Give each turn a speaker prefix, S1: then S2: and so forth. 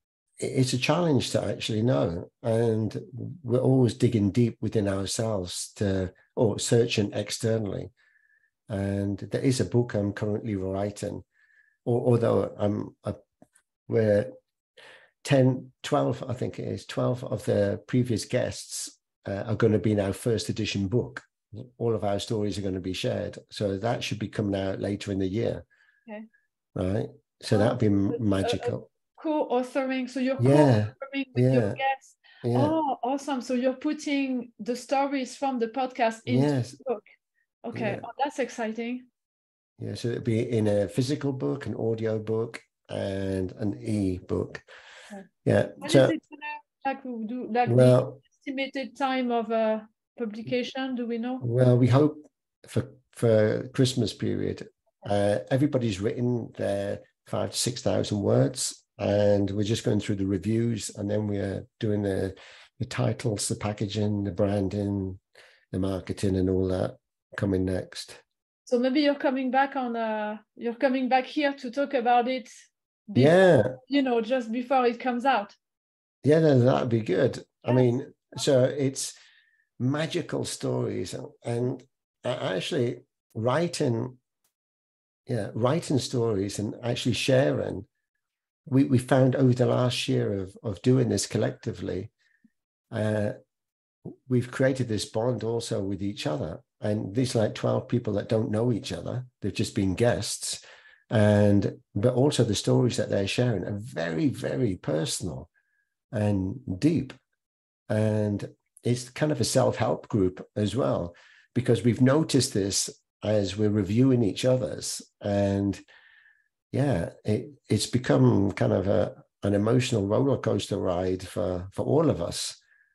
S1: it's a challenge to actually know, and we're always digging deep within ourselves to or searching externally and there is a book I'm currently writing, although I'm a, where 10, 12, I think it is, 12 of the previous guests uh, are going to be in our first edition book. All of our stories are going to be shared. So that should be coming out later in the year. Okay. Right. So oh, that'd be magical.
S2: co-authoring. So you're yeah. co-authoring with yeah. your guests. Yeah. Oh, awesome. So you're putting the stories from the podcast into yes. the book. Okay, yeah. oh, that's exciting.
S1: Yeah, so it'd be in a physical book, an audio book, and an e-book. Okay. Yeah.
S2: When so, it like do like well, the estimated time of uh, publication? Do we know?
S1: Well, we hope for for Christmas period. Uh, everybody's written their five to six thousand words, and we're just going through the reviews, and then we're doing the the titles, the packaging, the branding, the marketing, and all that coming next?
S2: So maybe you're coming back on uh you're coming back here to talk about it before,
S1: yeah.
S2: you know just before it comes out.
S1: Yeah then that'd be good. I mean so it's magical stories and actually writing yeah writing stories and actually sharing. We, we found over the last year of, of doing this collectively uh, we've created this bond also with each other and these like 12 people that don't know each other. They've just been guests. And but also the stories that they're sharing are very very personal and deep. And it's kind of a self-help group as well because we've noticed this as we're reviewing each other's. And yeah it, it's become kind of a an emotional roller coaster ride for for all of us